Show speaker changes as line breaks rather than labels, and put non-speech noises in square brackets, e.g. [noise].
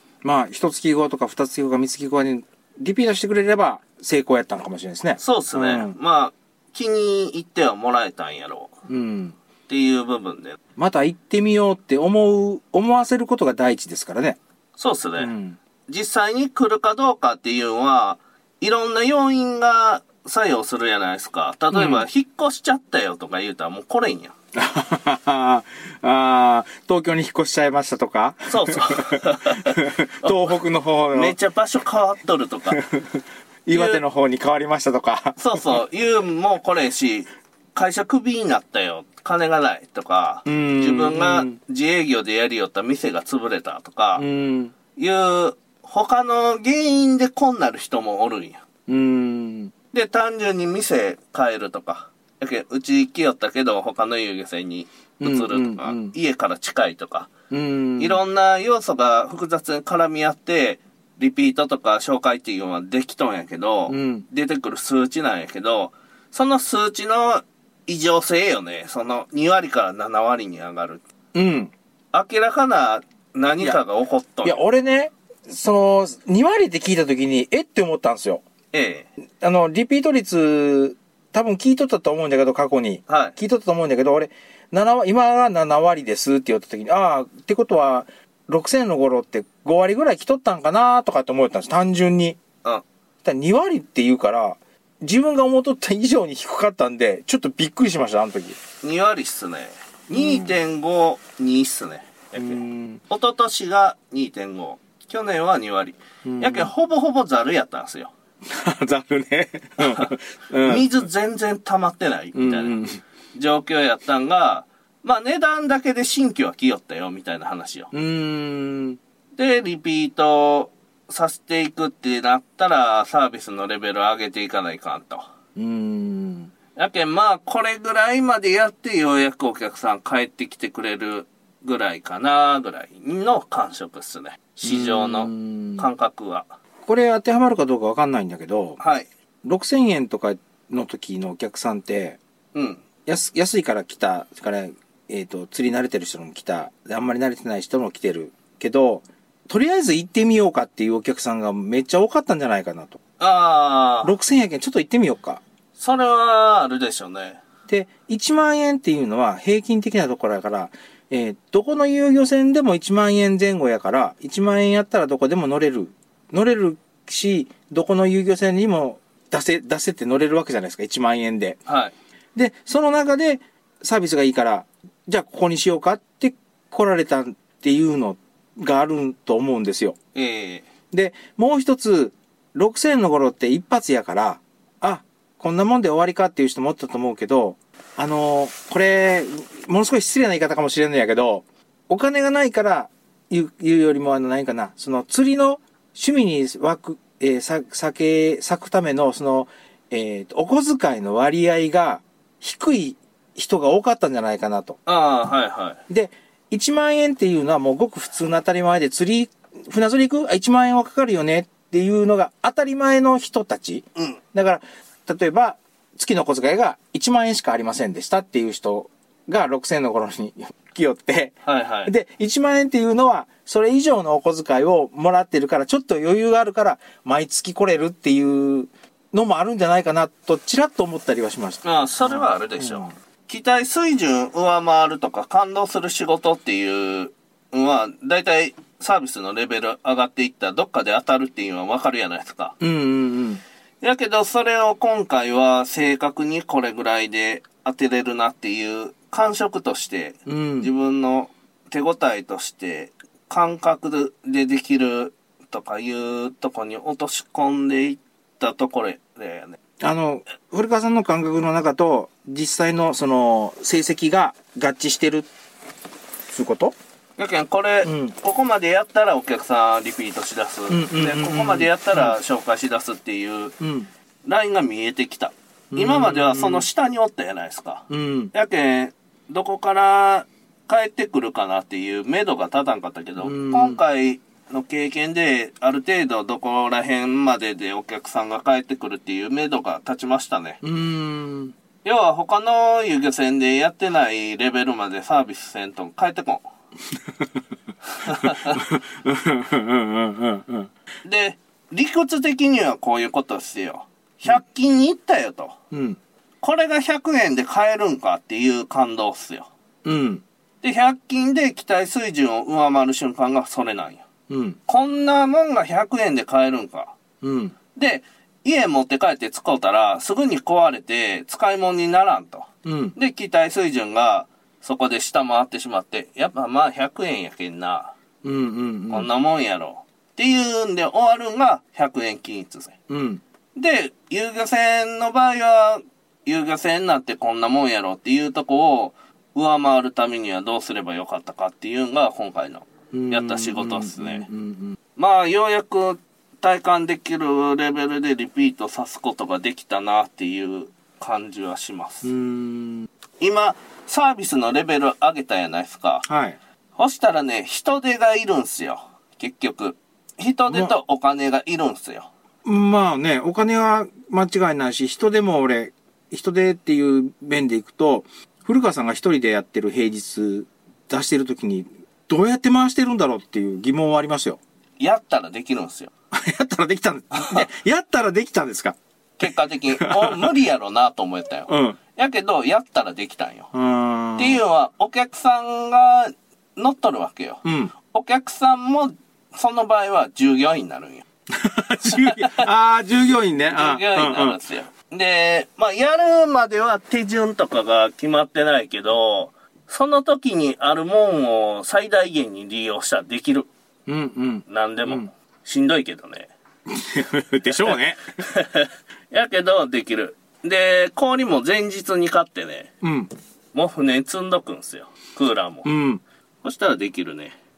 まあ、一月後とか二月後か三月後にリピートしてくれれば成功やったのかもしれないですね。
そうっすね。
うん
まあ、気に入ってはもらえたんやろう。
うん。
っていう部分で。
また行ってみようって思う、思わせることが第一ですからね。
そうっすね。
うん。 [laughs]
実際に来るかどうかっていうのは、いろんな要因が作用するじゃないですか。例えば、
うん
引っ越しちゃったよとか言うたらもう来れんやん。
ああ、東京に引っ越しちゃいましたと
[laughs]
か、
そうそう。
東北の [laughs] 方
めっ
の
ちゃ場所変わっとるとか。
岩手の方に変わりましたとか。
そうそう。言うんも来れんし、会社クビになったよ。金がないとか、
うん
自分が自営業でやりよった店が潰れたとか
う、ん。
いう、他の原因でこんなる人もおるんや。
うん。
で、単純に店変えるとか。やけんうち来よったけど、他の遊漁船に移るとか、
うんうんうん
家から近いとか、
うん。
いろんな要素が複雑に絡み合って、リピートとか紹介っていうのはできとんやけど、
うん
出てくる数値なんやけど、その数値の異常性よね。その2割から7割に上がる。
うん。
明らかな何かが起こっとん
いや、俺ね、その、2割って聞いた時に、えって思ったんですよ。
ええ。
あの、リピート率、多分聞いとったと思うんだけど、過去に。
はい
聞いとったと思うんだけど、俺、7割、今が7割ですって言った時に、ああ、ってことは、6000の頃って5割ぐらい来とったんかなとかって思ったんです、単純に。
うん。
ただ2割って言うから、自分が思っとった以上に低かったんで、ちょっとびっくりしました、あの時。
2割っすね。2.5、2っすね。やけ
うんん。
一昨年が2.5去年は2割
うん
やけんほぼほぼざるやったんですよ、
ざるね。うん。
水全然溜まってないみたい
うん
な状況やったんがまあ値段だけで新規は来よったよみたいな話を
うん。
でリピートさせていくってなったらサービスのレベル上げていかないかんと
うん。
やけんまあこれぐらいまでやってようやくお客さん帰ってきてくれるぐらいかなぐらいの感触っすね市場の感覚は
これ当てはまるかどうかわかんないんだけど、
はい
6000円とかの時のお客さんって
うん
安安いから来たそれから、えー、と釣り慣れてる人も来たであんまり慣れてない人も来てるけどとりあえず行ってみようかっていうお客さんがめっちゃ多かったんじゃないかなと
ああ、
6000円やけんちょっと行ってみようか
それはあるでしょうね。
で1万円っていうのは平均的なところやから、えーどこの遊漁船でも1万円前後やから1万円やったらどこでも乗れる乗れるしどこの遊漁船にも出せ出せって乗れるわけじゃないですか1万円で
はい。
で、その中でサービスがいいから、じゃあここにしようかって来られたっていうのがあると思うんですよ。
ええ
で、もう一つ、6000の頃って一発やから、あ、こんなもんで終わりかっていう人もおったと思うけど、あのーこれ、ものすごい失礼な言い方かもしれないんやけど、お金がないから言う言うよりも、あの、何かな、その釣りの趣味に湧く、えーさ、酒、咲くための、その、えーとお小遣いの割合が低い人が多かったんじゃないかなと。
ああ、はいは
で、 1万円っていうのはもうごく普通の当たり前で釣り、船釣り行くあ ?1 万円はかかるよねっていうのが当たり前の人たち。
うん。
だから、例えば、月の小遣いが1万円しかありませんでしたっていう人が6000の頃に来よって、
はいはい。、
で、1万円っていうのは、それ以上のお小遣いをもらってるから、ちょっと余裕があるから、毎月来れるっていうのもあるんじゃないかなと、ちらっと思ったりはしました。
まあ、それはあるでしょう。
うん
期待水準上回るとか、感動する仕事っていうのは、だいたいサービスのレベル上がっていったら、どっかで当たるっていうのはわかるやないですか。
うんうん
やけど、それを今回は正確にこれぐらいで当てれるなっていう感触として、
うん。うん。
自分の手応えとして感覚でできるとかいうとこに落とし込んでいったところだよね。
あの、古川さんの感覚の中と、実際のその、成績が合致してる、つうこと
やけんこれ、
うん
ここまでやったらお客さんリピートしだす、
んうんうんうん
でここまでやったら紹介しだすっていう
うん。
ラインが見えてきた、今まではその下におったじゃないですか、
うん。
やけんどこから帰ってくるかなっていう目処が立たんかったけど、
うん
今回の経験である程度どこら辺まででお客さんが帰ってくるっていう目処が立ちましたね
うん。
要は他の遊漁船でやってないレベルまでサービスせんと帰ってこん
うんうんうんうん。
で理屈的にはこういうことしてよ100均に行ったよと
うん。
これが100円で買えるんかっていう感動っすよ
うん。
で100均で期待水準を上回る瞬間がそれなんよ
うん。
こんなもんが100円で買えるんか
うん。
で家持って帰って使うたらすぐに壊れて使い物にならんと
うん。
で期待水準がそこで下回ってしまってやっぱまあ100円やけんな
うんうん
こんなもんやろっていうんで終わるんが100円均一ですね
うん。
で、遊漁船の場合は、遊漁船なんてこんなもんやろっていうとこを上回るためにはどうすればよかったかっていうのが今回の。
うん。
やった仕事っすね
うんうん
まあ、ようやく体感できるレベルでリピートさすことができたなっていう感じはしま
う
す。
ん。うん
今、サービスのレベル上げたやないですか。
はい。
そしたらね、人手がいるんすよ。結局。人手とお金がいるんすよ。
まあね、お金は間違いないし、人でも俺、人でっていう面でいくと、古川さんが一人でやってる平日出してる時に、どうやって回してるんだろうっていう疑問はありますよ。 [laughs]
やったらできるんすよ。
やったらで
[laughs]
きたん、でやったらできたんですか
結果的に、お無理やろなと思ったよ。
うん。
やけど、やったらできたんよ。
うん。
っていうのは、お客さんが乗っとるわけよ。
うん。
お客さんも、その場合は従業員になるんよ。
従業ああ、従業員ね。あー
従業員になるんですよ。で、まあ、やるまでは手順とかが決まってないけど、その時にあるもんを最大限に利用したらできる。
うんうん。
なんでも。
うん
しんどいけどね。 [laughs]
うん [laughs] でしょうね。
やけど、できる。で、氷も前日に買ってね、
うん。
もう船に積んどくんすよ。クーラーも。
うん。
そしたらできるね。